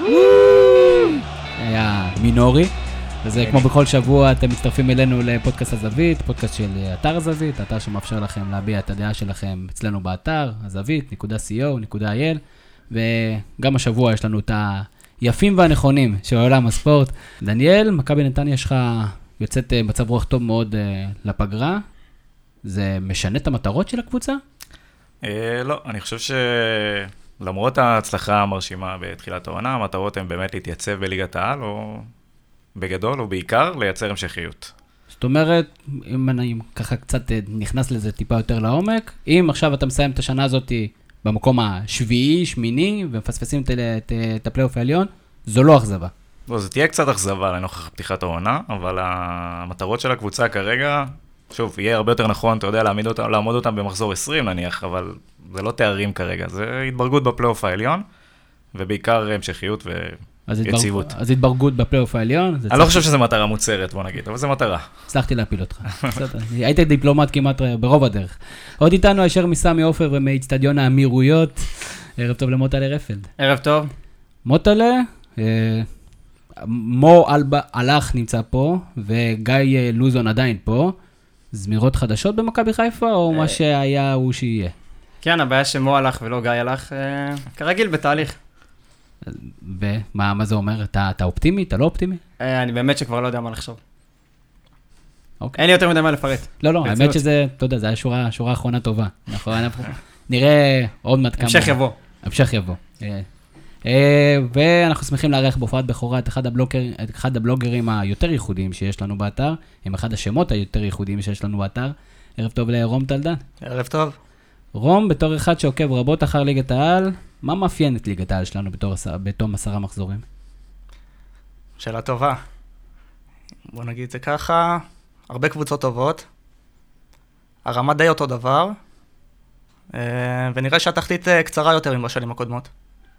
היה מינורי, וזה כן. כמו בכל שבוע אתם מצטרפים אלינו לפודקאסט הזווית, פודקאסט של אתר הזווית, אתר שמאפשר לכם להביע את הדעה שלכם אצלנו באתר, הזווית.co.il, וגם השבוע יש לנו את היפים והנכונים של עולם הספורט. דניאל, מכבי נתניה שלך יוצאת אה, מצב רוח טוב מאוד אה, לפגרה. זה משנה את המטרות של הקבוצה? אה, לא, אני חושב שלמרות ההצלחה המרשימה בתחילת העונה, המטרות הן באמת להתייצב בליגת העל, או בגדול, או בעיקר, לייצר המשכיות. זאת אומרת, אם אני ככה קצת אה, נכנס לזה טיפה יותר לעומק, אם עכשיו אתה מסיים את השנה הזאת במקום השביעי, שמיני, ומפספסים את, את, אה, את הפלייאוף העליון, זו לא אכזבה. לא, זו תהיה קצת אכזבה לנוכח פתיחת העונה, אבל המטרות של הקבוצה כרגע, שוב, יהיה הרבה יותר נכון, אתה יודע, להעמיד אותם, לעמוד אותם במחזור 20 נניח, אבל זה לא תארים כרגע, זה התברגות בפלייאוף העליון, ובעיקר המשכיות ו... אז יציבות. אז התברגות בפלייאוף העליון, זה אני לא חושב שזו מטרה מוצהרת, בוא נגיד, אבל זו מטרה. הצלחתי להפיל אותך. בסדר, היית דיפלומט כמעט ברוב הדרך. עוד איתנו הישר מסמי עופר ומאיצטדיון האמירויות. ערב טוב למוטלה רפלד. ערב טוב. מוטלה, אה, מו אלבה הלך נמצא פה, וגיא אה, לוזון עדיין פה. זמירות חדשות במכבי חיפה, או אה. מה שהיה הוא שיהיה? כן, הבעיה שמו הלך ולא גיא הלך, אה, כרגיל בתהליך. ומה מה זה אומר? אתה אתה אופטימי? אתה לא אופטימי? אה, אני באמת שכבר לא יודע מה לחשוב. אוקיי. אין לי יותר מדי מה לפרט. לא, לא, האמת ברצינות. שזה, אתה יודע, זו הייתה שורה אחרונה טובה. נכון, אנחנו נראה עוד מעט כמה... המשך יבוא. המשך יבוא. אה, אה, ואנחנו שמחים לארח בהופעת בכורה את אחד, הבלוקר, את אחד הבלוגרים היותר ייחודיים שיש לנו באתר, עם אחד השמות היותר ייחודיים שיש לנו באתר. ערב טוב לרום טלדן. ערב טוב. רום, בתור אחד שעוקב רבות אחר ליגת העל, מה מאפיין את ליגת העל שלנו בתור, עשר- בתום עשרה מחזורים? שאלה טובה. בוא נגיד את זה ככה, הרבה קבוצות טובות, הרמה די אותו דבר, אה, ונראה שהתחתית אה, קצרה יותר מבשנים הקודמות.